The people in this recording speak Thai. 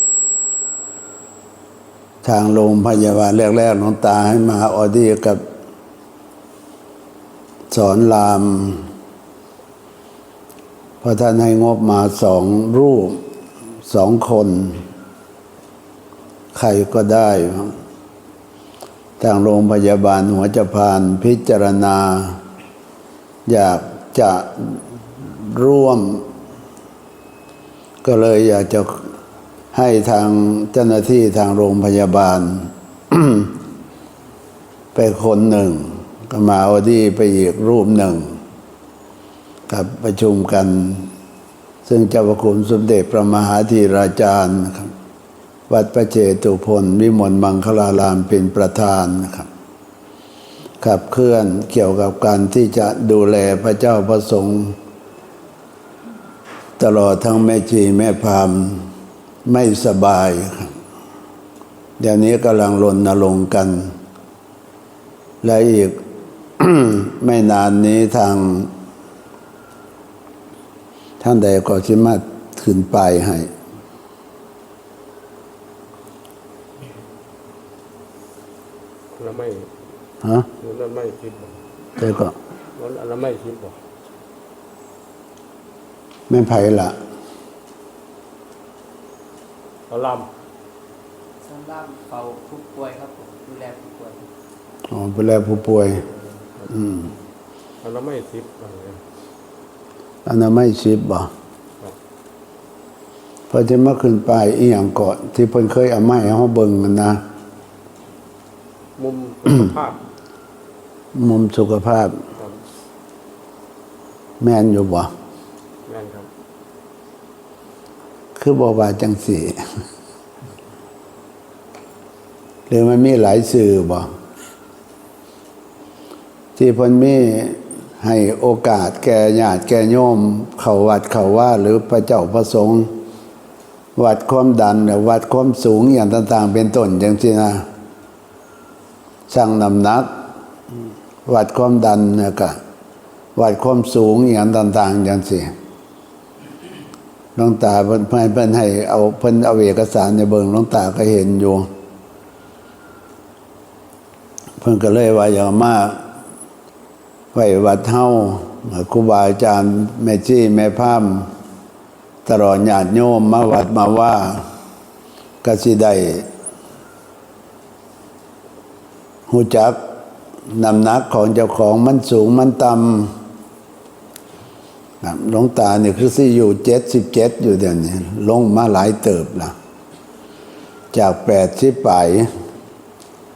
ทางโรงพยาบาลแรกๆหลวงตาให้มหาโอดีกับสอนราม พราะท่านให้งบมาสองรูปสองคน ใครก็ได้ทางโรงพยาบาลหัวจะพานพิจารณา อยากจะร่วม ก็เลยอยากจะให้ทางเจ้าหน้าที่ทางโรงพยาบาล ไปคนหนึ่ง ก็มาเอาดีไปอีกรูปหนึ่ง กับประชุมกัน ซึ่งเจ้าพระคุณสมเด็จพระมหาธีราจารย์นะครับวัดประเจตุพลวิมลมังคลารามเป็นประธานนะครับขับเคลื่อนเกี่ยวกับการที่จะดูแลพระเจ้าพระสงฆ์ตลอดทั้งแม่จีแม่พามไม่สบายครับเดี๋ยวนี้กำลังรณรงค์กัน และอีกไม่นานนี้ทาง ท่านใดก็สามารถขึ้นไปให้แล้วไม่ฮะแล้วไม่คิดบอกแต่ก็แล้วไม่คิดบอกไม่ไผ่ละเขาล่สำหรับเฝ้าผู้ป่วยครับผมดูแลผู้ป่วยอ๋อไปแลผู้ป่วย อืมำแล้วไม่คิดอะไรเงี้ย อันนั้นไม่ชิบบ่ครับเพอจะมาขึ้นไปอีหยังก่อนที่เพิ่นเคยเอาไม้ให้เฮาเบิ่งมันนะ มุมสุขภาพมุมสุขภาพ ครับแม่นอยู่บ่แม่นครับ คือบ่ว่าจังสี่หรือมันมีหลายสื่อบ่ที่เพิ่นมี ให้โอกาสแก่ญาติแก่โยม เขาวัดเขาว่าหรือพระเจ้าพระสงฆ์วัดความดันวัดความสูงอย่างต่าง ๆ เป็นต้นจังซี่นะสั่งน้ำหนัก วัดความดันเนี่ยก็วัดความสูงอย่างต่าง ๆ อย่างสิหลวงตาเพิ่นให้เพิ่นให้เอาเพิ่นเอาเอกสารในเบิ่งหลวงตาก็เห็นอยู่ เพิ่นก็เลยว่าอย่ามา ไว้วัดเฮาครูบาอาจารย์แม่จี้แม่พามตลอดญาติโยมมาวัดมาว่ากสิได้หูจักนำหนักของเจ้าของมันสูงมันต่ำหลวงตาเนี่ยคือสิอยู่เจ็ดสิบเจ็ดอยู่เดี๋ยวนี้ลงมาหลายเติบละจากแปดสิบไป